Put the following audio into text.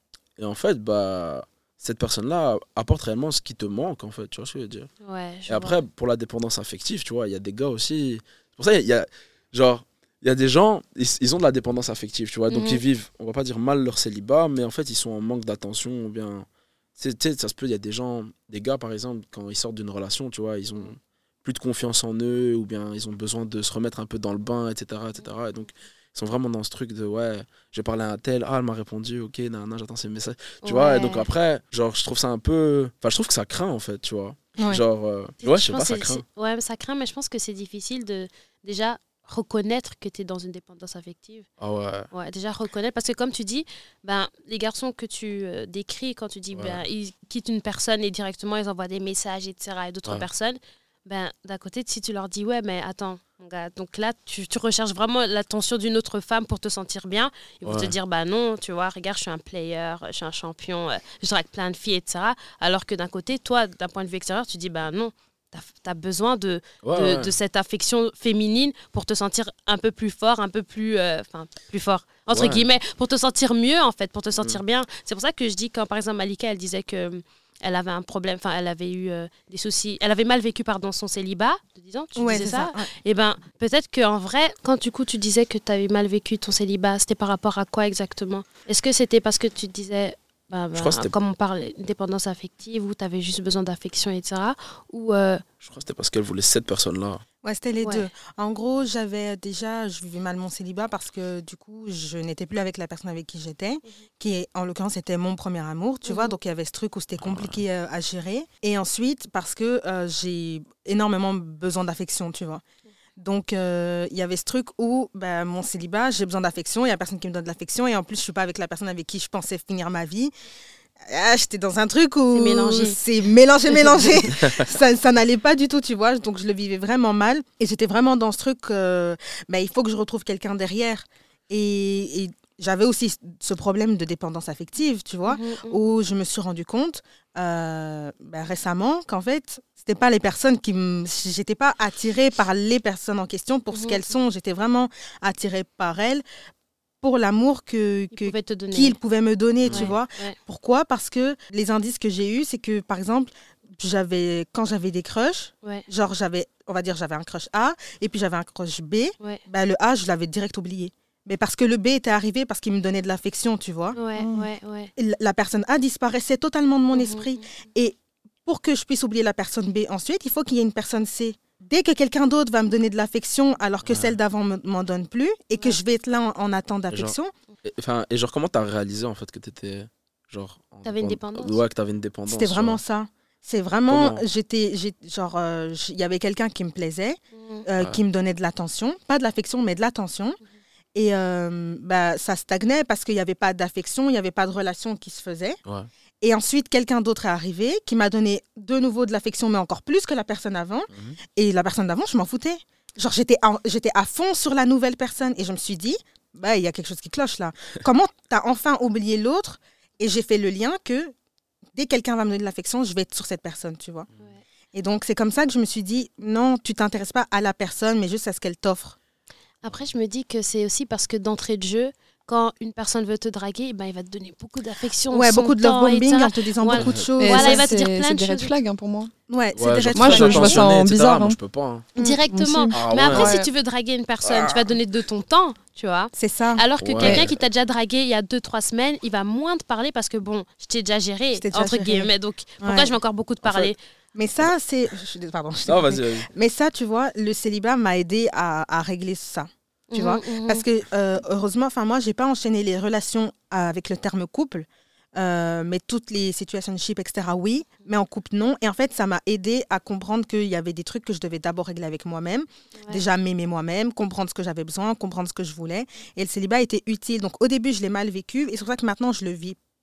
et en fait, bah, cette personne-là apporte réellement ce qui te manque, en fait, tu vois ce que je veux dire. Ouais, je Et après, pour la dépendance affective, tu vois, il y a des gars aussi. C'est pour ça, il y a, genre, il y a des gens, ils, ils ont de la dépendance affective, tu vois. Donc, Mhm. ils vivent, on va pas dire mal leur célibat, mais en fait, ils sont en manque d'attention, ou bien. Tu sais, ça se peut, il y a des gens, des gars, par exemple, quand ils sortent d'une relation, tu vois, ils ont plus de confiance en eux, ou bien ils ont besoin de se remettre un peu dans le bain, etc. etc. Et donc, ils sont vraiment dans ce truc de, ouais, j'ai parlé à un tel, ah, elle m'a répondu, ok, nan, nan, j'attends ses messages. Tu vois, et donc après, genre, je trouve ça un peu. Enfin, je trouve que ça craint, en fait, tu vois. Ouais. Genre, euh, ouais, je sais pas, ça craint. Ouais, ça craint, mais je pense que c'est difficile de déjà reconnaître que tu es dans une dépendance affective. Ah ouais. Ouais, déjà reconnaître. Parce que comme tu dis, ben, les garçons que tu euh, décris, quand tu dis Ouais. ben, ils quittent une personne et directement ils envoient des messages, etc., et d'autres Ouais. personnes, ben, d'un côté, si tu leur dis, ouais, mais attends, donc là, tu, tu recherches vraiment l'attention d'une autre femme pour te sentir bien, ils vont te dire, bah non, tu vois, regarde, je suis un player, je suis un champion, euh, je drague plein de filles, etc. Alors que d'un côté, toi, d'un point de vue extérieur, tu dis, bah non, tu as besoin de, Ouais, de, ouais. de cette affection féminine pour te sentir un peu plus fort, un peu plus, euh, enfin plus fort entre Ouais. guillemets, pour te sentir mieux en fait, pour te sentir bien. C'est pour ça que je dis quand par exemple Malika, elle disait que elle avait un problème, enfin elle avait eu euh, des soucis, elle avait mal vécu pardon son célibat de 10 ans, tu Ouais, disais ça. ça. ouais. Et ben peut-être qu'en vrai, quand du coup tu disais que tu avais mal vécu ton célibat, c'était par rapport à quoi exactement? Est-ce que c'était parce que tu disais bah, Je crois que bah, c'était- comme on parle dépendance affective où tu avais juste besoin d'affection etc. ou euh, Je crois que c'était parce qu'elle voulait cette personne-là. Ouais, c'était les Ouais. deux. En gros, j'avais déjà, je vivais mal mon célibat parce que du coup, je n'étais plus avec la personne avec qui j'étais, qui est, en l'occurrence était mon premier amour, tu vois. Mhm. Donc il y avait ce truc où c'était compliqué euh, à gérer. Et ensuite, parce que euh, j'ai énormément besoin d'affection, tu vois. Donc euh, il y avait ce truc où bah, mon célibat, j'ai besoin d'affection, il y a personne qui me donne de l'affection et en plus, je suis pas avec la personne avec qui je pensais finir ma vie. Ah, J'étais dans un truc où C'est mélangé. c'est mélangé, mélangé. ça, ça n'allait pas du tout, tu vois. Donc je le vivais vraiment mal. Et j'étais vraiment dans ce truc, euh, bah, il faut que je retrouve quelqu'un derrière. Et, et j'avais aussi ce problème de dépendance affective, tu vois, mhm, mhm. où je me suis rendu compte euh, bah, récemment qu'en fait, c'était pas les personnes qui me. J'étais pas attirée par les personnes en question pour ce Mhm. qu'elles sont. J'étais vraiment attirée par elles pour l'amour que, qu'ils pouvaient me donner, tu vois. ouais. Pourquoi? Parce que les indices que j'ai eus, c'est que, par exemple, j'avais quand j'avais des crushs, Ouais, genre j'avais, on va dire, j'avais un crush A et puis j'avais un crush B, bah, le A, je l'avais direct oublié. Mais parce que le B était arrivé parce qu'il me donnait de l'affection, tu vois. Ouais, Mm. ouais, ouais. La- La personne A disparaissait totalement de mon Mhm, esprit. Et pour que je puisse oublier la personne B ensuite, il faut qu'il y ait une personne C. Dès que quelqu'un d'autre va me donner de l'affection alors que Ouais. celle d'avant me- m'en donne plus et que je vais être là en, en attente d'affection, Et, enfin, et genre, comment t'as réalisé en fait que t'étais. Genre. en T'avais une dépend- dépendance Ouais, que t'avais une dépendance. c'était vraiment ça. C'est vraiment, j'étais, genre, euh, il y avait quelqu'un qui me plaisait, Mhm. euh, Ouais. qui me donnait de l'attention, pas de l'affection, mais de l'attention. Et euh, bah, ça stagnait parce qu'il n'y avait pas d'affection, il n'y avait pas de relation qui se faisait. Ouais. Et ensuite, quelqu'un d'autre est arrivé qui m'a donné de nouveau de l'affection, mais encore plus que la personne avant. Mhm. Et la personne d'avant, je m'en foutais. Genre, j'étais, en- j'étais à fond sur la nouvelle personne. Et je me suis dit, bah, il y a quelque chose qui cloche là. Comment t'as enfin oublié l'autre? Et j'ai fait le lien que dès que quelqu'un va me donner de l'affection, je vais être sur cette personne, tu vois. Ouais. Et donc, c'est comme ça que je me suis dit, non, tu t'intéresses pas à la personne, mais juste à ce qu'elle t'offre. Après, je me dis que c'est aussi parce que d'entrée de jeu, quand une personne veut te draguer, ben, il va te donner beaucoup d'affection. Ouais, beaucoup de love bombing en te disant Voilà. beaucoup de choses. Voilà, ça, il va te dire c'est- plein c'est de des red choses. flags hein, pour moi. Ouais, c'est Ouais, des red Moi, je- je vois ça en bizarre, Moi, hein. je peux pas. hein. Directement. Moi Ah Mais ouais. après, Ouais. si tu veux draguer une personne, tu vas donner de ton temps, tu vois. C'est ça. Alors que Ouais. quelqu'un qui t'a déjà dragué il y a 2-3 semaines, il va moins te parler parce que bon, je t'ai déjà géré, déjà entre géré. guillemets. Donc pourquoi je vais encore beaucoup te En fait, parler Mais ça, c'est. je suis dés- Pardon. je Non, vas-y, vas-y. Mais ça, tu vois, le célibat m'a aidé à, à régler ça. Tu Mhm, vois mhm. Parce que euh, heureusement, enfin moi, j'ai pas enchaîné les relations avec le terme couple, euh, mais toutes les situationships, etc. Oui, mais en couple non. Et en fait, ça m'a aidé à comprendre qu'il y avait des trucs que je devais d'abord régler avec moi-même. Ouais. Déjà m'aimer moi-même, comprendre ce que j'avais besoin, comprendre ce que je voulais. Et le célibat était utile. Donc au début, je l'ai mal vécu, et c'est pour ça que maintenant, je le vis